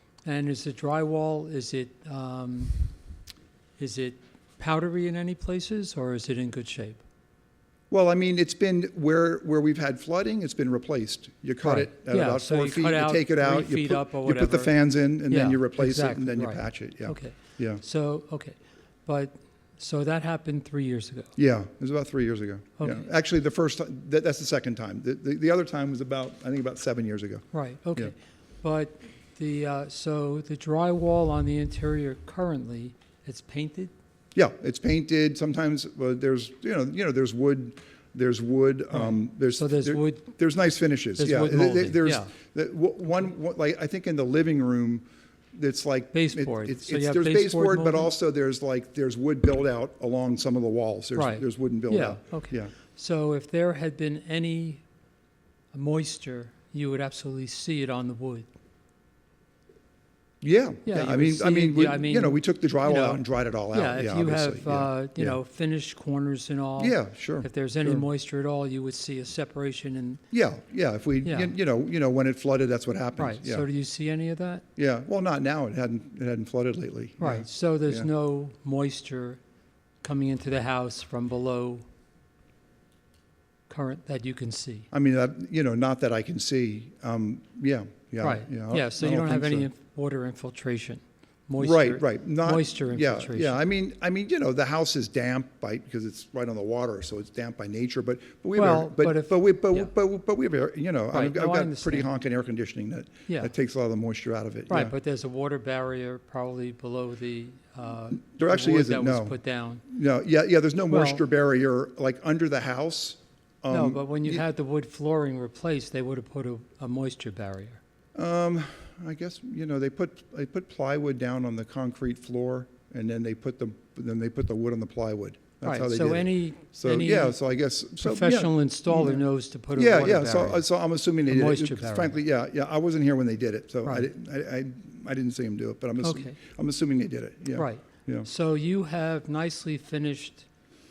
And is it drywall, is it, um, is it powdery in any places, or is it in good shape? Well, I mean, it's been where, where we've had flooding, it's been replaced. You cut Right. it at Yeah, about so four you feet, cut you out take it three out, you feet up put, or you put the whatever. fans in, and then Yeah, you replace it, exactly, and then you right. patch it, yeah. Okay. Yeah, So, okay, but, so that happened three years ago. yeah, it was about three years ago. Yeah. Okay. Actually, the first, ti- that, that's the second time. The, the, the other time was about, I think about seven years ago. Right, okay. But the, uh, so the drywall on the interior currently, it's painted? Yeah, it's painted. Sometimes uh, there's you know you know there's wood, there's wood. Um, there's So there's there- wood- There's nice finishes. There's yeah, wood There- there- molding, there's yeah. the- w- one, one- like I think in the living room, it's like it- Baseboard. it's- So you it's- have there's baseboard baseboard, but molding? also there's like there's wood build out along some of the walls. There's, Right. There's wooden build Yeah, out. okay. Yeah. So if there had been any moisture, you would absolutely see it on the wood? Yeah. Yeah, you I would mean, I see- mean, we, yeah, I you mean, know, we took the drywall you know, out and dried it all Yeah, out. if yeah. you obviously. have, Yeah, uh, you yeah. know, finished corners and all. Yeah, sure, If there's any sure. moisture at all, you would see a separation and, Yeah, yeah. If we, Yeah. you, you know, you know, when it flooded, that's what happened. right, Yeah. so do you see any of that? yeah. Well, not now. It hadn't. It hadn't flooded lately. Yeah. Right, so there's yeah. no moisture coming into the house from below current that you can see? I mean, that, you know, not that I can see. Um, yeah, yeah. Right, I- yeah, so I you don't have think any so. inf- water infiltration, moisture. Right, right. Not- Moisture yeah, infiltration. Yeah, I mean, I mean, you know, the house is damp by, because it's right on the water, so it's damp by nature, but, but we have, air- Well, but but, if- but we, but, yeah. but, but we have, air- you know, Right, I've, I've no, I got pretty understand. honking air conditioning that, Yeah. that takes a lot of the moisture out of it. yeah. Right, but there's a water barrier probably below the, uh. There the actually wood isn't, That no. was put down. No, yeah, yeah, there's no Well- moisture barrier, like, under the house. No, Um, but when you y- had the wood flooring replaced, they would have put a, a moisture barrier. Um, I guess, you know, they put, they put plywood down on the concrete floor, and then they put the, then they put the wood on the plywood. That's Right, how they did so it. any, So, any yeah, so I guess, so, yeah. professional installer knows to put a Yeah, water yeah, so, uh, barrier. so I'm assuming they A did it. moisture 'cause barrier. Frankly, yeah, yeah, I wasn't here when they did it, so I Right. didn't, I, I, I didn't see them do it, but I'm assuming, Okay. I'm assuming they did it, yeah. Right. Yeah, So you have nicely finished